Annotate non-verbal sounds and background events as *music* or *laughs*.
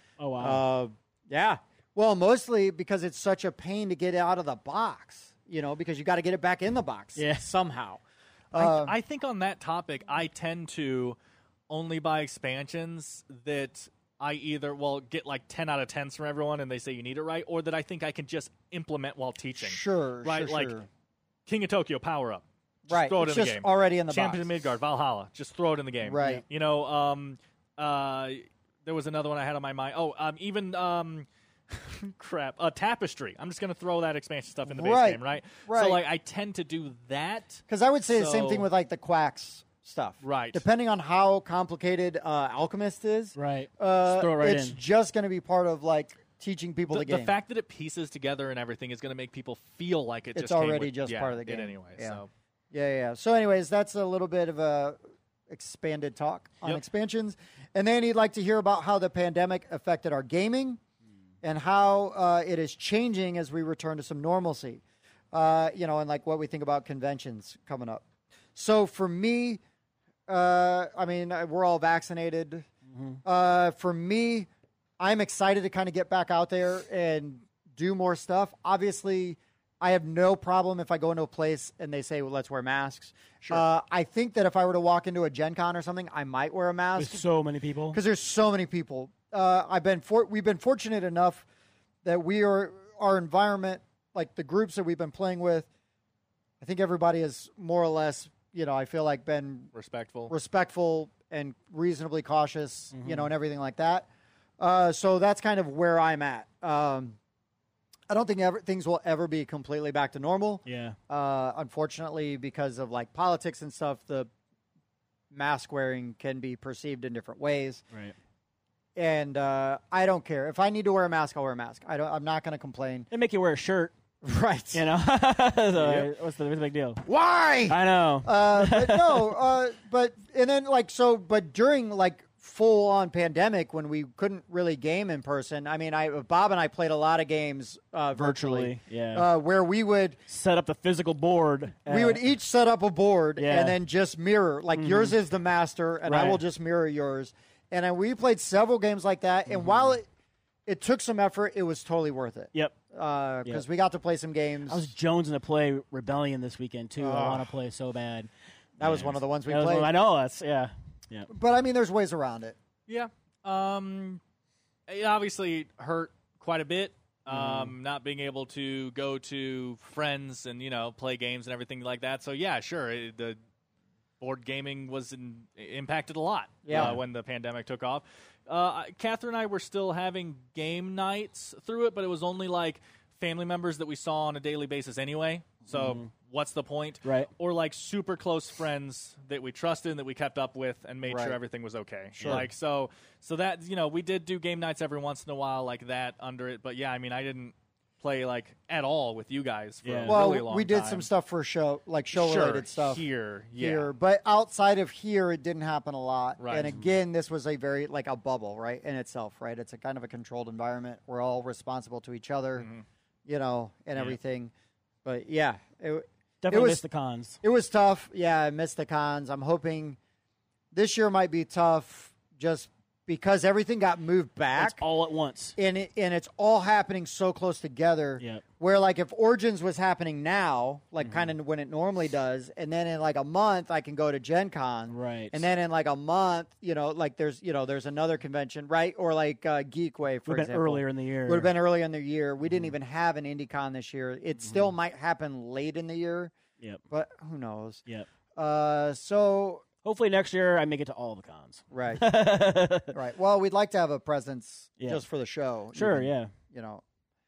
Oh wow. Uh, yeah. Well, mostly because it's such a pain to get out of the box, you know, because you got to get it back in the box Yeah. somehow. Uh, I, I think on that topic, I tend to only buy expansions that I either well get like ten out of tens from everyone, and they say you need it right, or that I think I can just implement while teaching. Sure, sure, right? like sure. King of Tokyo power up. Just Right, throw it it's in the just game. already in the Champion box. of Midgard, Valhalla. Just throw it in the game. Right. You know, um, uh, there was another one I had on my mind. Oh, um, even um, *laughs* crap, a tapestry. I'm just gonna throw that expansion stuff in the base Right, game, right? right. So like, I tend to do that. Because I would say the same So- thing with like the quacks stuff. Right. Depending on how complicated uh, Alchemist is, right. uh, Just throw it right it's in. just going to be part of like teaching people the, the, game. the fact that it pieces together and everything is going to make people feel like it It's just came already with- just yeah, part of the it game. anyway. Yeah. So Yeah, yeah. So, anyways, that's a little bit of a expanded talk on Yep. expansions, and then he'd like to hear about how the pandemic affected our gaming and how uh, it is changing as we return to some normalcy. Uh, you know, and like what we think about conventions coming up. So for me, uh, I mean, I- we're all vaccinated. Uh, for me, I'm excited to kind of get back out there and do more stuff. Obviously, I have no problem if I go into a place and they say, well, let's wear masks. Sure. Uh, I think that if I were to walk into a Gen Con or something, I might wear a mask *laughs* With so many people. because there's so many people. Uh, I've been for, we've been fortunate enough that we are our environment, like the groups that we've been playing with. I think everybody is more or less, you know, I feel like been respectful. respectful and reasonably cautious, you know, and everything like that. Uh, so that's kind of where I'm at. Um, I don't think ever, things will ever be completely back to normal Yeah. uh, unfortunately, because of like politics and stuff, the mask wearing can be perceived in different ways. Right. And uh, I don't care if I need to wear a mask, I'll wear a mask. I don't. I'm not going to complain. *laughs* They make you wear a shirt. Right. You know. *laughs* So, What's the what's the big deal? Why? I know. Uh, but *laughs* no, uh, but and then like so, but during like full on pandemic when we couldn't really game in person. I mean, I Bob and I played a lot of games uh, virtually. Virtually, yeah. Uh, where we would Set up the physical board. we Uh, would each set up a board Yeah. Mm-hmm. and then just mirror. Like yours is the master, and I Right. Mm-hmm. will just mirror yours. And then we played several games like that. And while it, it took some effort. It was totally worth it. Yep. Because Yep. we got to play some games. I was jonesing to play Rebellion this weekend too. I want to play so bad. Ah. that was one of the ones we That was played. one- I know that's yeah. Yeah. But I mean, there's ways around it. Yeah. Um, it obviously hurt quite a bit. Mm-hmm. Um, not being able to go to friends and you know play games and everything like that. So yeah, sure, it, the board gaming was in, impacted a lot. Yeah. uh, when the pandemic took off, uh, I- Catherine and I were still having game nights through it, but it was only like family members that we saw on a daily basis anyway. So Mm-hmm. what's the point, Right. Or like super close friends that we trusted and that we kept up with and made Right. sure everything was okay. Like so so that you know, we did do game nights every once in a while like that under it, but yeah, I mean I didn't play like at all with you guys for Yeah. a Well, really long we did time. some stuff for show, like show sure, related stuff here. Yeah. here. But outside of here, it didn't happen a lot. Right. And again, this was a very like a bubble, right, in itself, right. It's a kind of a controlled environment. We're all responsible to each other, Mm-hmm. you know, and everything. But yeah, it, Definitely was- missed the cons. It was tough. Yeah, I missed the cons. I'm hoping this year might be tough just because everything got moved It's back all at once. and it, and it's all happening so close together. Yep. Mm-hmm. Where like if Origins was happening now, like kind of when it normally does, and then in like a month I can go to Gen Con. Right. And then in like a month, you know, like there's you know, there's another convention, right? Or like uh, Geek Wave for Would have been example. earlier in the year. Mm-hmm. Would have been early in the year. We didn't even have an IndieCon this year. It still might happen late in the year, Yep. but who knows? Yep. Uh, so Hopefully next year I make it to all *laughs* the cons. *laughs* right, right. Well, we'd like to have a presence Yeah. just for the show. Sure. even, Yeah. You know,